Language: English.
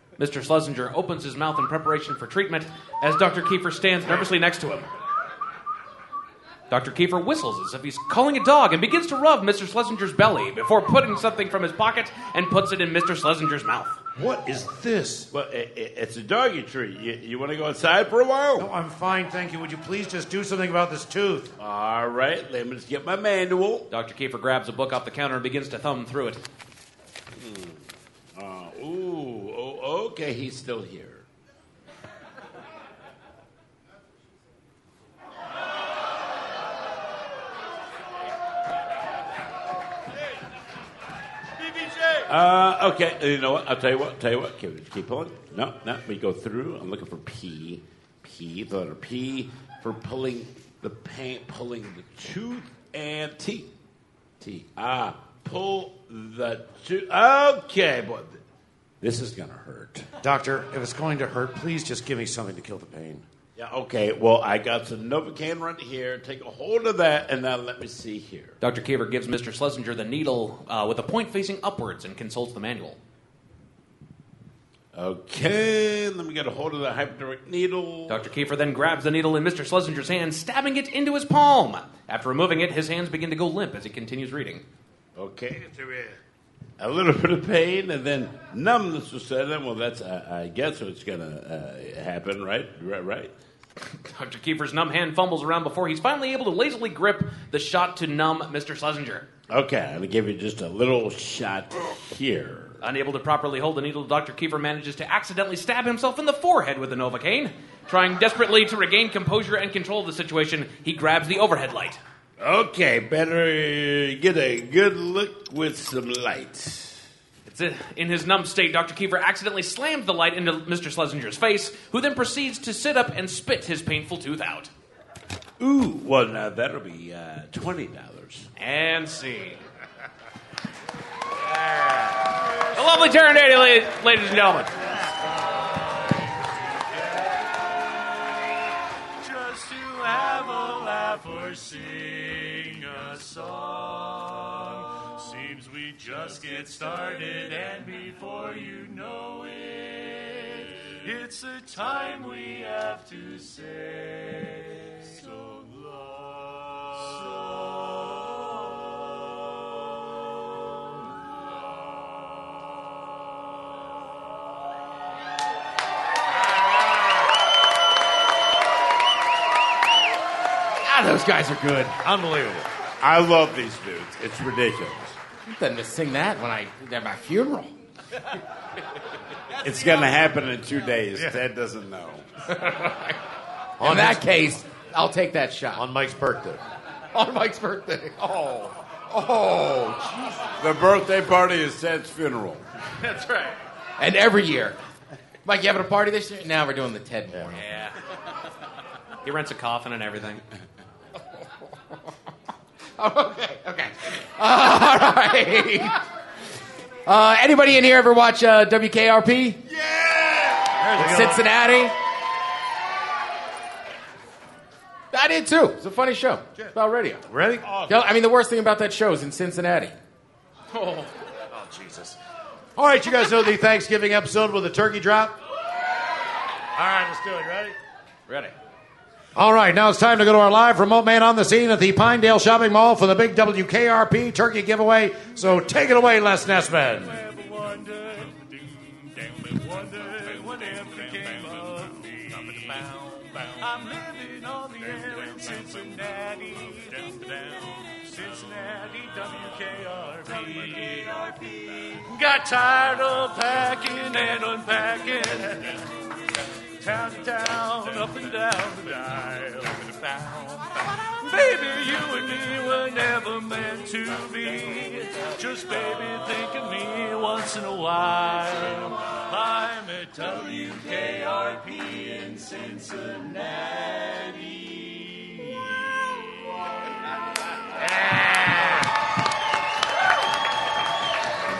Mr. Schlesinger opens his mouth in preparation for treatment as Dr. Kiefer stands nervously next to him. Dr. Kiefer whistles as if he's calling a dog and begins to rub Mr. Schlesinger's belly before putting something from his pocket and puts it in Mr. Schlesinger's mouth. What is this? Well, i i it's a doggy treat. You, you want to go outside for a while? No, I'm fine, thank you. Would you please just do something about this tooth? All right, let me just get my manual. Dr. Kiefer grabs a book off the counter and begins to thumb through it. Uh, ooh, oh, okay, he's still here. Uh, okay, you know what? I'll tell you what. Tell you what. Keep, keep on. No, no. We go through. I'm looking for P, P, the letter P for pulling the pain, pulling the tooth, and T, T. Ah, pull the tooth. Okay, boy. This is gonna hurt. Doctor, if it's going to hurt, please just give me something to kill the pain. Yeah. Okay. Well, I got some Novocaine right here. Take a hold of that, and now let me see here. Dr. Kiefer gives Mr. Schlesinger the needle uh, with the point facing upwards and consults the manual. Okay, let me get a hold of the hypodermic needle. Dr. Kiefer then grabs the needle in Mr. Schlesinger's hand, stabbing it into his palm. After removing it, his hands begin to go limp as he continues reading. Okay, there is a little bit of pain, and then numbness will set in. Well, that's I, I guess what's gonna uh, happen, right? Right? Right? Dr. Kiefer's numb hand fumbles around before he's finally able to lazily grip the shot to numb Mr. Schlesinger. Okay, I'm gonna give you just a little shot here. Unable to properly hold the needle, Dr. Kiefer manages to accidentally stab himself in the forehead with the Novocaine. Trying desperately to regain composure and control of the situation, he grabs the overhead light. Okay, better get a good look with some light. It's it. In his numb state, Dr. Kiefer accidentally slams the light into Mr. Schlesinger's face, who then proceeds to sit up and spit his painful tooth out. Ooh, well now that'll be uh, twenty dollars. And see. The lovely Taryn Dandy, la- ladies and gentlemen. Just to have a laugh or sing a song. Seems we just get started, and before you know it, it's a time we have to say so Ah, those guys are good. Unbelievable. I love these dudes. It's ridiculous. Doesn't sing that when I at my funeral. It's going to happen in two days. Ted doesn't know. In that case, I'll take that shot on Mike's birthday. on Mike's birthday. Oh, oh, The birthday party is Ted's funeral. jeez. That's right. And every year, Mike, you having a party this year? Now we're doing the Ted morning. Yeah. He rents a coffin and everything. Oh, okay, okay. all right. Uh, anybody in here ever watch uh, WKRP? Yeah. In Cincinnati. I did too. It's a funny show. It's about radio. Ready? No, I mean, the worst thing about that show is in Cincinnati. Oh, Jesus. All right, you guys know the Thanksgiving episode with the turkey drop? All right, let's do it. Ready? Ready. All right, now it's time to go to our live remote man on the scene at the Pinedale Shopping Mall for the big WKRP turkey giveaway. So take it away, Les Nessman. Wondered whatever came of me. I'm living on the air and Cincinnati, down, down, Cincinnati, WKRP. Got tired of packing and unpacking. Town to town, up and down the dial. Baby, you and me were never meant to be. Just baby, think of me once in a while. I'm at WKRP in Cincinnati.